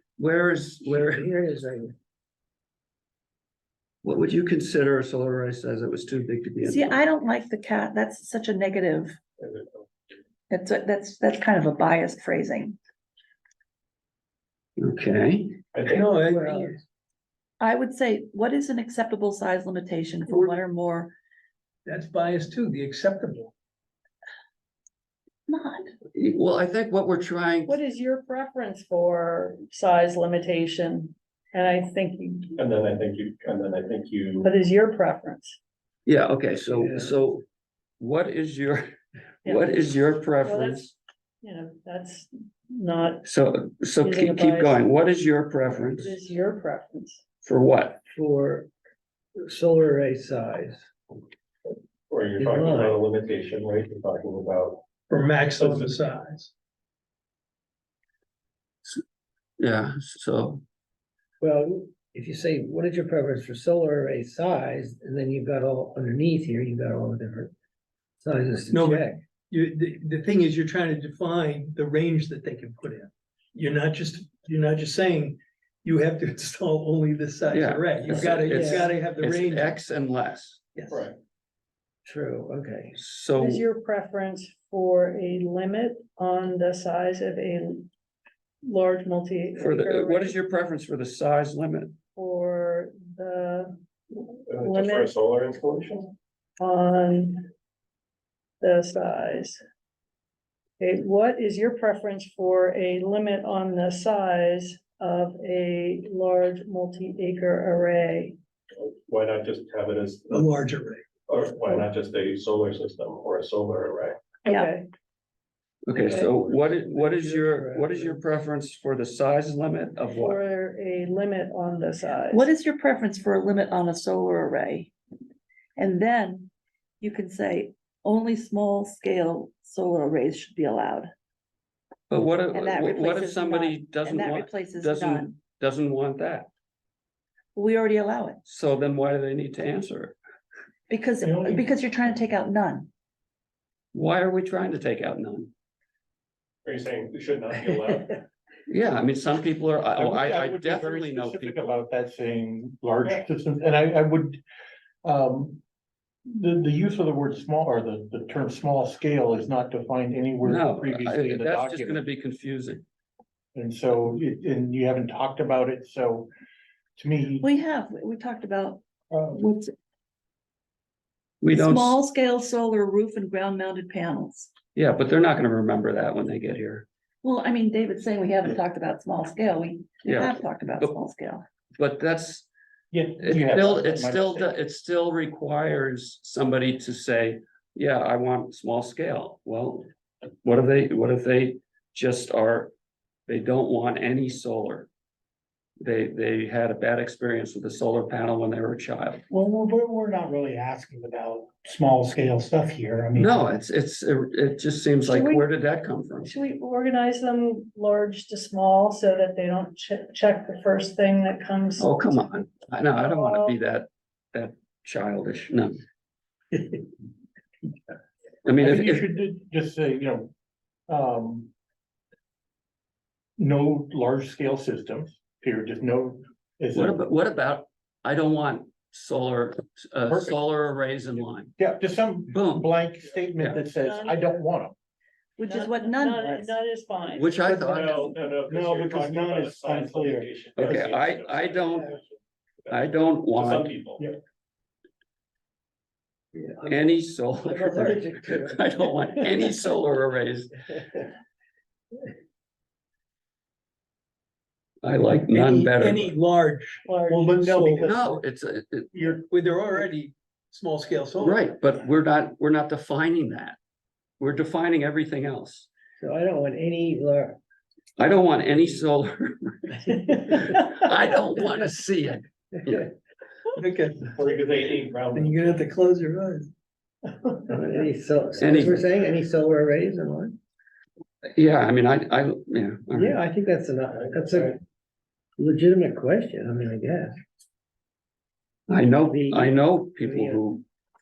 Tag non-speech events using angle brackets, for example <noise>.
where is, where, Here it is right here. what would you consider a solar array size that was too big to be? in? See, I don't like the cat, that's such a negative. That's, a- that's, that's kind of a biased phrasing. Okay, No, I uh, Where think else? I would say, what is an acceptable size limitation for one or more? that's biased too, the acceptable. Not, well, I think what we're trying, What is your preference for size limitation? And I think, you- And then I think you, and then I think you, what is your preference? yeah, okay, so, Yeah. so what is your, Yeah. what is your preference? You know, that's not, So, so Using a keep, keep bias. going. What is your what preference is your preference? for what? For solar array size, or you're You're talking about right. a limitation, right? You're talking about. for maximum size. Yeah, so, Well, if you say, what is your preference for solar array size, and then you've got all underneath here, you've got all the different. Sizes No, to but- check, You, the, the thing is, you're trying to define the range that they can put in. You're not just, you're not just saying you have to <laughs> install only this size Yeah, array. You've it's- gotta, you've it's- gotta have the range. it's X and less, Yes. true, okay. so. What is your preference for a limit on the size of a large multi? For the, what is your preference for the size limit? For the, Uh, Just for a Limit. solar installation? on the size? Okay, what is your preference for a limit on the size of a large multi-acre array? Why not just have it as, A large array. or why not just a solar system or a solar array? Yeah. Okay, Okay, Okay. so what is, what is your, what is your preference for the size limit of what? For a limit on the size. what is your preference for a limit on a solar array? And then you can say, only small scale solar arrays should be allowed. But what if, And that what- what if replaces somebody none, doesn't And that want, replaces doesn't- none. doesn't want that? We already allow it, So then why do they need to answer? it? because, The only- because you're trying to take out none. Why are we trying to take out none? Are you saying it should not be allowed? Yeah, I mean, some people are, I- I oh, would- I, I would be very definitely know specific people. About that saying large systems, and I, I would, um. The, the use of the word small or the, the term small scale is not defined anywhere No, previously I- in the that's just gonna document. be confusing. And so, it- and you haven't talked about it, so to me. We have, we- we talked about uh, what's We don't, s- small scale solar roof and ground mounted panels. yeah, but they're not gonna remember that when they get here. Well, I mean, David's saying we haven't talked about small scale. We we Yeah. have talked about But- small scale. But that's, Yeah. it you have still, that, it my still, mistake. do- it still requires somebody to say, yeah, I want small scale. Well, what if they, what if they just are, they don't want any solar? They, they had a bad experience with a solar panel when they were a child. Well, we're, we're, we're not really asking about small scale stuff here, I Hmm. mean. No, it's, it's, it just seems like, Should we- where did that come from? Should we organize them large to small so that they don't che- check the first thing that comes? Oh, come on. I know, I don't wanna Oh. be that, that childish, <laughs> no. I mean, I if, think you if, should ju- just say, you know, um. No large <laughs> scale systems, period, just no. is what a- about, what about, I don't want solar, uh, Perfect. solar arrays in line. Yeah, just some Boom, blank statement that says, I don't want them. Which is what none was. None is fine. which I thought, No, no, no. No, you're because talking none about a is size unclear. limitation. Okay, That's the I- issue. I don't- To I don't Some want people. Yeah. any <laughs> solar. <laughs> I don't want any solar arrays. I like none Any, better. any large, Large. Well, but no, but- because No, it's, a- it, you're, where they're already small scale solar. right, but we're not, we're not defining that. We're defining everything else. So I don't want any <laughs> lar- I don't want any solar. <laughs> I don't wanna see it. Okay, Or you could say eight round. then you're gonna have to close your eyes. any so, so Any- as we're saying, any solar arrays or what? Yeah, I mean, I, I, yeah. all right. Yeah, I think that's a, that's a legitimate question, I mean, I guess. I know, The- I know people the, uh,